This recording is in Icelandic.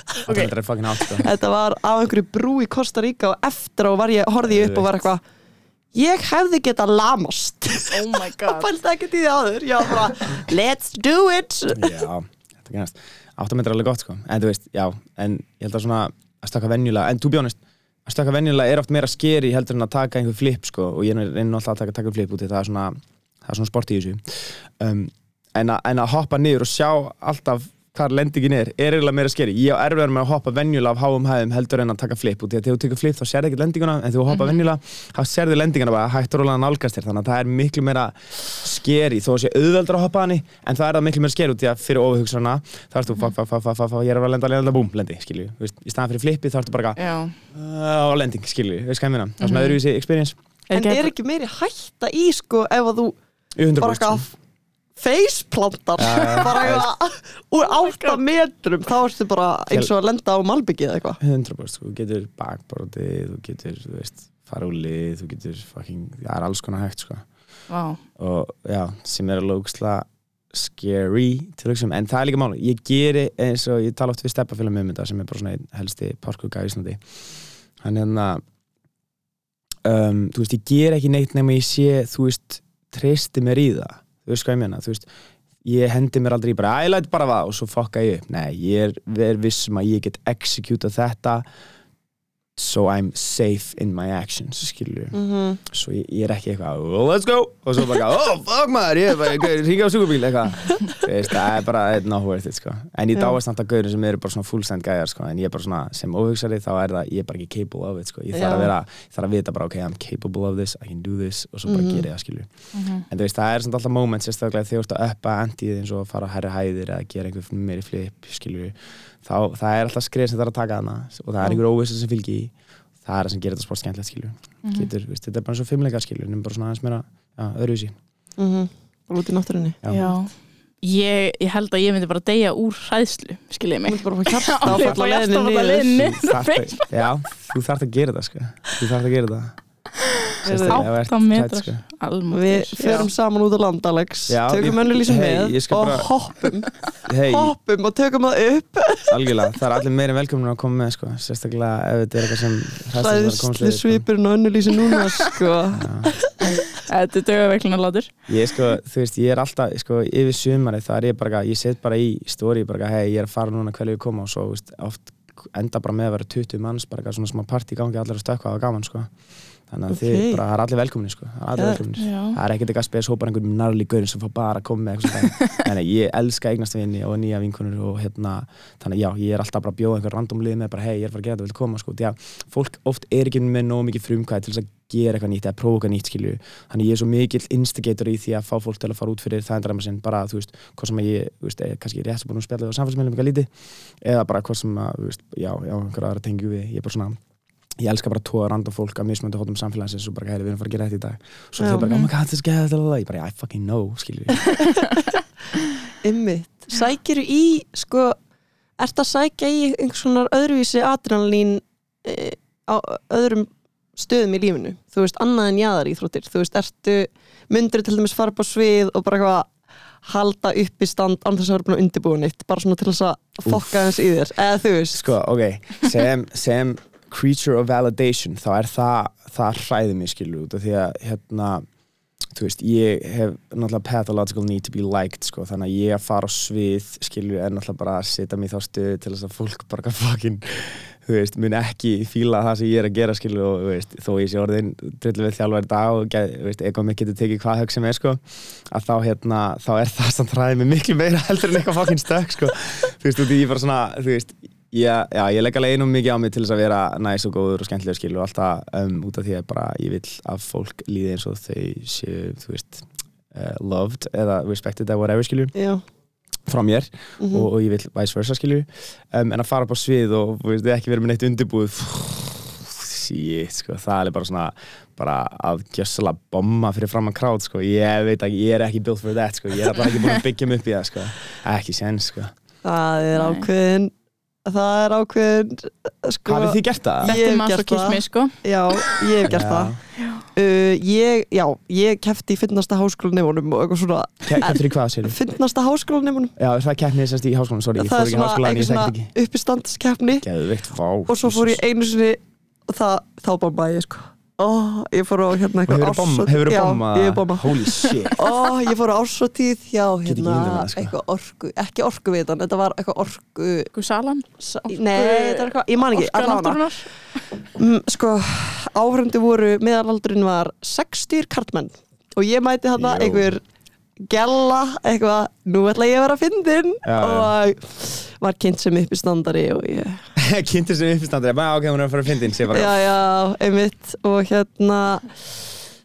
8 metra er fucking hátt sko. Þetta var á einhverju brú í Costa Rica og eftir á var ég, upp og var eitthvað ég hefði getað lamast. Oh my god. Fælst ekkert í því áður. Var bara, let's do it. Já, þetta genast 8 metra er alveg gott sko. En þú veist, já, en ég held að svona að stökka venjulega, en to be stökka venjulega er oft meira skeri heldur en að taka einhver flip sko og ég reynir alltaf að taka, taka flip út í það er svona, það er svona sport í þessu. Um, en, að, en að hoppa niður og sjá alltaf hvar lendingin er, er eiginlega meira skeri ég á erfiðar með að hoppa venjulega af háum hæðum heldur en að taka flip. Í að þegar þú tekur flip þá sérði ekki lendinguna en þegar þú hoppa venjulega þá sérði lendinguna bara hægt og rólega nálgast þér. Þannig að það er miklu meira skeri þó að sé auðveldur að hoppa hanni en það er það miklu meira skeri út í að fyrir ofuhugsunna þá ertu fuck, fuck, fuck, fuck, fuck, fuck, ég er að lenda, lenda, búm, lendi, skilju. Í staðan fyrir flippi þá ertu bara á lending, skilju, veist að 100% bara eitthvað úr Oh 8 metrum þá ertu bara eins og að lenda á malbyggið eða eitthvað. 100% sko, þú getur bakbrótið, þú getur, þú veist, fara úr lið, þú getur fucking, það er alls konar hægt sko. Vá. Og já, sem er alveg ógslag scary til hugsa um, en það er líka máli, ég geri eins og ég tala oft við steppafélag með þetta sem er bara svona einn helsti parkuga í Íslandi. Hann er hérna um, þú veist, ég ger ekki neitt nema ég sé, þú veist, treysti mér í það þú veist hvað ég meina, þú veist ég hendi mér aldrei bara, ég læt bara það og svo fokka ég upp, nei, ég er, er vissum að ég get executa þetta so I'm safe in my actions, skilur mm -hmm. svo ég, ég er ekki eitthvað oh, let's go, og svo bara oh fuck maður, ég er bara, ringa á sjúkubíl eitthvað það er bara it's not worth it sko. en ég dáast náttúrulega gauður sem eru bara svona full stand gæjar sko. en ég er bara svona, sem óhugsari þá er það ég er bara ekki capable of it, sko. ég þarf að vera ég þarf að vita bara, ok, I'm capable of this I can do this, og svo bara Mhm. gera ég það, skilju en þú veist, það er svona alltaf moment sérstaklega þegar þú ert að uppa endið eins og fara að herri hæðir eða gera einhver meiri flip, skilju þá, það er alltaf skrið sem það er að taka þarna og það er einhver óvissu sem fylgir í það er það sem gerir þetta sport skemmtilegt skilju mm -hmm. Getur, veist, þetta er bara eins og fimmleikar skilju en bara svona aðeins meira ja, öðruvísi mm -hmm. og lútið náttúrunni Já. Já. Ég, ég held að ég myndi bara deyja úr hræðslu skiljiði mig bara kjarta, á, á, á, leðinu, leðinu. Þú, þarft að, já, þú þarft að gera þetta sko. þú þarft að gera þetta 8 metrar. sko. Við ferum saman út á land Alex já, Tökum önnulísum hey, með og bara... hoppum. Hey. Hoppum og tökum það upp. Algjörlega, það er allir meira velkomna að koma með sko. Sérstaklega ef þetta er eitthvað sem Ræðsli um. svipurinn og önnulísin núna sko. Þetta er dögaveiklunar látur Ég sko, þú veist, ég er alltaf sko, yfir sumari það er ég bara, ég set bara í stóri bara, hei, ég er að fara núna hverju ég koma og svo, veist, oft enda bara með að vera 20 manns bara svona smá partígangi, allir að stökka, það var gaman sko þannig að Ok. þið, bara, það er allir velkomin, sko. Það er allir Já. velkomin Já. Það er ekkert eitthvað spes hópar einhverjum narli gaurin sem fá bara að koma með eitthvað Nei, nei, ég elska eignast vinni og nýja vinkunur og hérna, þannig að já, ég er alltaf bara að bjóða einhver random lið með bara, hei, ég er að fara að gera þetta, viltu koma, sko, því að fólk oft er ekki með nóg mikið frumkvæði til þess að gera eitthvað nýtt eða prófa eitthvað nýtt, skilju. Þannig ég er svo mikill instigator í því að fá fólk til að fara út fyrir það endræma sinn, bara, þú veist, hvað sem að ég, þú veist, er kannski rétt sem búin að spjalla á samfélagsmeilum eitthvað lítið, eða bara hvað sem að, þú veist, já, já, einhverja aðra tengju við, ég er bara svona ég elska bara að tóa random fólk að mismöndu hóttum samfélagsins og bara, hei, við erum að fara að gera þetta í dag. Svo Já. þau bara, oh my god, þetta er skæðið ég bara, I fucking know, skilju ymmit, sækir í sko, ert að sækja í einhvers konar öðruvísi adrenalín e, á öðrum stöðum í lífinu, þú veist, annað en jaðar íþróttir, þú veist, ertu myndir til dæmis fara upp á svið og bara eitthvað halda upp í stand án þess að vera búin að undirbúa neitt, bara svona til þess að fokka þess í þér, eða þú veist. Sko, ok, sem, sem creature of validation, þá er það það hræði mig, skilju, út af því að hérna, þú veist, ég hef náttúrulega pathological need to be liked sko, þannig að ég að fara á svið skilju, er náttúrulega bara að setja í þá stöðu til þess að fólk bara fucking þú veist, mun ekki fíla það sem ég er að gera skilju og, þú veist, þó ég sé orðin drullu við þjálfari dag og, þú veist, eitthvað mig getur tekið hvað högg sem er, sko að þá, hérna, þá er það samt hræði mig miklu meira heldur en eitthvað fucking stökk, sko. Þú veist, Já, já, ég legg alveg einum mikið á mig til þess að vera næs og góður og skemmtilega skil og allt það um, út af því að bara ég vil að fólk líði eins og þau séu, þú veist uh, loved eða respected eða whatever skilju frá mér mhm. og, og ég vil vice versa skilju um, en að fara upp á svið og þú veist, ekki vera með neitt undirbúið shit, sko, það er bara svona bara að gjössala bomba fyrir fram að kráð, sko, ég veit ekki, ég er ekki built for that, sko, ég er bara ekki búin að byggja mig upp í það, sko, ekki sen, sko Það er Nei. ákveðin Það er ákveðin sko, Hafið þið gert það? Ég Þetta er hef gert masokismi, sko. Já, ég hef gert Já. það. Uh, ég, Já, ég kefti í finnasta háskólanemunum og eitthvað svona Ke Keftir í hvað, sér Finnasta háskólanemunum Já, það er keppnið sérst í háskólan, sorry, ég Það fór er ekki í svona ekki. uppistandskeppni og svo fór ég einu sinni og það, þá bombaði ég sko Ó, ég fór á hérna Hefur eitthvað bomba, hefur Já, bomba ég hef shit Ó, ég fór á ársóttíð hjá hérna, sko. eitthvað orku, ekki orkuvitan, þetta var eitthvað orku, Guð salan. sa- nei, þetta var eitthvað, ég man ekki, náttúrunar. Mm, sko, áhörndi voru, meðalaldurinn var 60 kartmenn og ég mæti Jó. einhver gella, eitthvað, nú ætla ég að vera fyndin Já, já. og var kynnt sem uppi standari og ég, Kynntir sem uppistandri, bara ok, hún er að fara að sé bara, já, já, einmitt. Og hérna